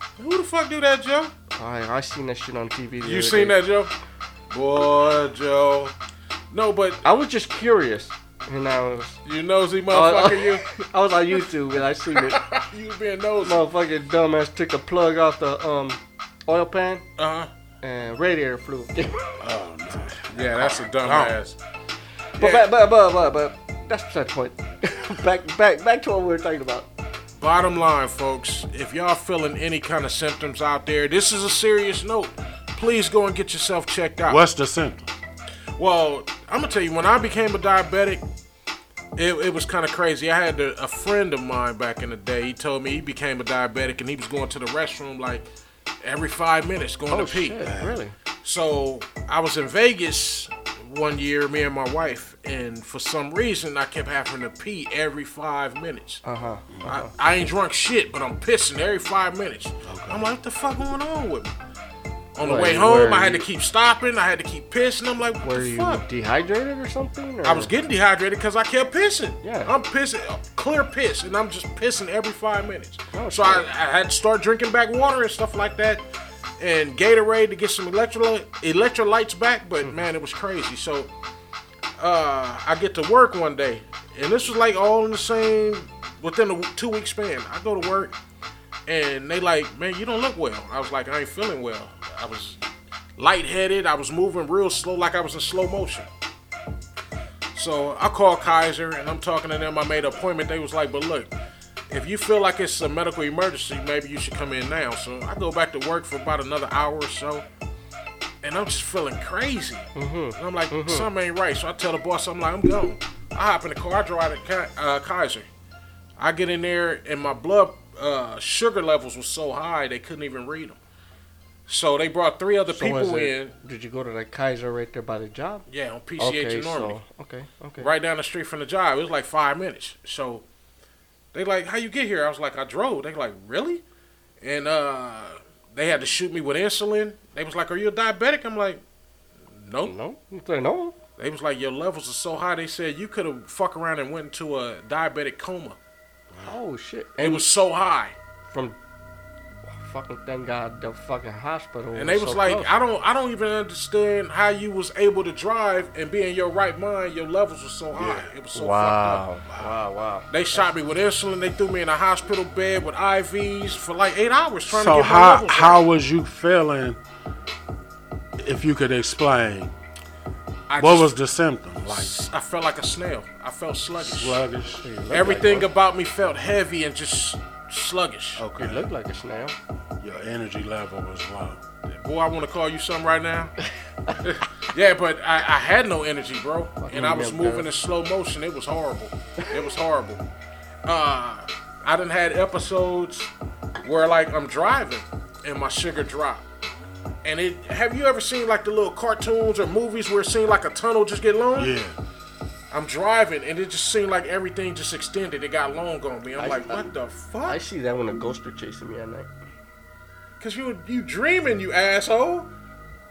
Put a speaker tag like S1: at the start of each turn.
S1: Who the fuck do that, Joe?
S2: I I seen that shit on TV. the other
S1: You seen
S2: day.
S1: that, Joe? Boy, Joe. No, but
S2: I was just curious, and I was.
S1: you nosy
S2: I-
S1: motherfucker, you.
S2: I was on YouTube and I seen it.
S1: You being nosy. Uh
S2: Motherfucking dumbass took a plug off the um oil pan
S1: huh.
S2: and radiator flew.
S1: Yeah, that's a dumbass.
S2: But
S1: Yeah.
S2: but, but but but but that's beside the point. back back back to what we were talking about.
S1: Bottom line, folks, if y'all feeling any kind of symptoms out there, this is a serious note. Please go and get yourself checked out.
S3: What's the symptom?
S1: Well, I'm gonna tell you, when I became a diabetic, it, it was kind of crazy. I had a, a friend of mine back in the day. He told me he became a diabetic and he was going to the restroom like every five minutes, going to pee.
S2: Oh, Shit, really?
S1: So I was in Vegas one year, me and my wife, and for some reason I kept having to pee every five minutes.
S2: Uh huh.
S1: I, I ain't drunk shit, but I'm pissing every five minutes. I'm like, what the fuck going on with me? On the
S2: Wait,
S1: way
S2: where
S1: home,
S2: are
S1: I had to
S2: you-
S1: keep stopping. I had to keep pissing. I'm like, what
S2: Were
S1: the
S2: you
S1: fuck?
S2: dehydrated or something? Or?
S1: I was getting dehydrated because I kept pissing.
S2: Yeah.
S1: I'm pissing, clear piss, and I'm just pissing every five minutes.
S2: Oh,
S1: so I,
S2: shit.
S1: I had to start drinking back water and stuff like that, and Gatorade to get some electrolyte electrolytes back. But
S2: Hmm.
S1: man, it was crazy. So uh, I get to work one day, and this was like all in the same within a two week span. I go to work, and they like, man, you don't look well. I was like, I ain't feeling well. I was lightheaded. I was moving real slow, like I was in slow motion. So I called Kaiser and I'm talking to them. I made an appointment. They was like, but look, if you feel like it's a medical emergency, maybe you should come in now. So I go back to work for about another hour or so. And I'm just feeling crazy. And
S2: Mm-hmm.
S1: I'm like, something ain't right. So I tell the boss, I'm like, I'm gone. I hop in the car, I drive to Ki- uh, Kaiser. I get in there and my blood uh, sugar levels was so high they couldn't even read them. So they brought three other
S2: So was
S1: people
S2: it-
S1: in.
S2: Did you go to the Kaiser right there by the job?
S1: Yeah, on PCH
S2: Okay,
S1: in Normandy.
S2: so okay, okay.
S1: right down the street from the job. It was like five minutes. So they like, how you get here? I was like, I drove. They like, really? And uh, they had to shoot me with insulin. They was like, are you a diabetic? I'm like, no.
S2: No, He's like, no.
S1: They was like, your levels are so high. They said you could have fuck around and went into a diabetic coma.
S2: Oh shit!
S1: It
S2: And
S1: was so high.
S2: from fucking thank God the fucking hospital.
S1: And they was
S2: so
S1: like,
S2: close.
S1: I don't, I don't even understand how you was able to drive and be in your right mind. Your levels were so high. It was so fucked up.
S4: Wow.
S2: wow, wow.
S1: They shot me with insulin. They threw me in a hospital bed with IVs for like eight hours trying to
S3: So
S1: get my
S3: how
S1: levels
S3: how
S1: up.
S3: was you feeling? If you could explain,
S1: I
S3: what
S1: just-
S3: was the symptom like?
S1: I felt like a snail. I felt sluggish.
S3: Sluggish.
S1: Everything about me felt heavy and just sluggish.
S3: Okay.
S2: You look like a snail.
S3: Your energy level was low.
S1: Boy, I want to call you something right now. yeah, but I, I had no energy, bro, and I was
S2: milk,
S1: moving
S2: girl.
S1: in slow motion. It was horrible. It was horrible. Uh, I done had episodes where like I'm driving and my sugar dropped. And it have you ever seen like the little cartoons or movies where it seemed like a tunnel just get long?
S3: Yeah.
S1: I'm driving and it just seemed like everything just extended. It got long on me. I'm
S2: I-
S1: like,
S2: I-
S1: what the
S2: I
S1: fuck?
S2: see that when the ghosts are chasing me at night.
S1: Cause you you dreaming, you asshole.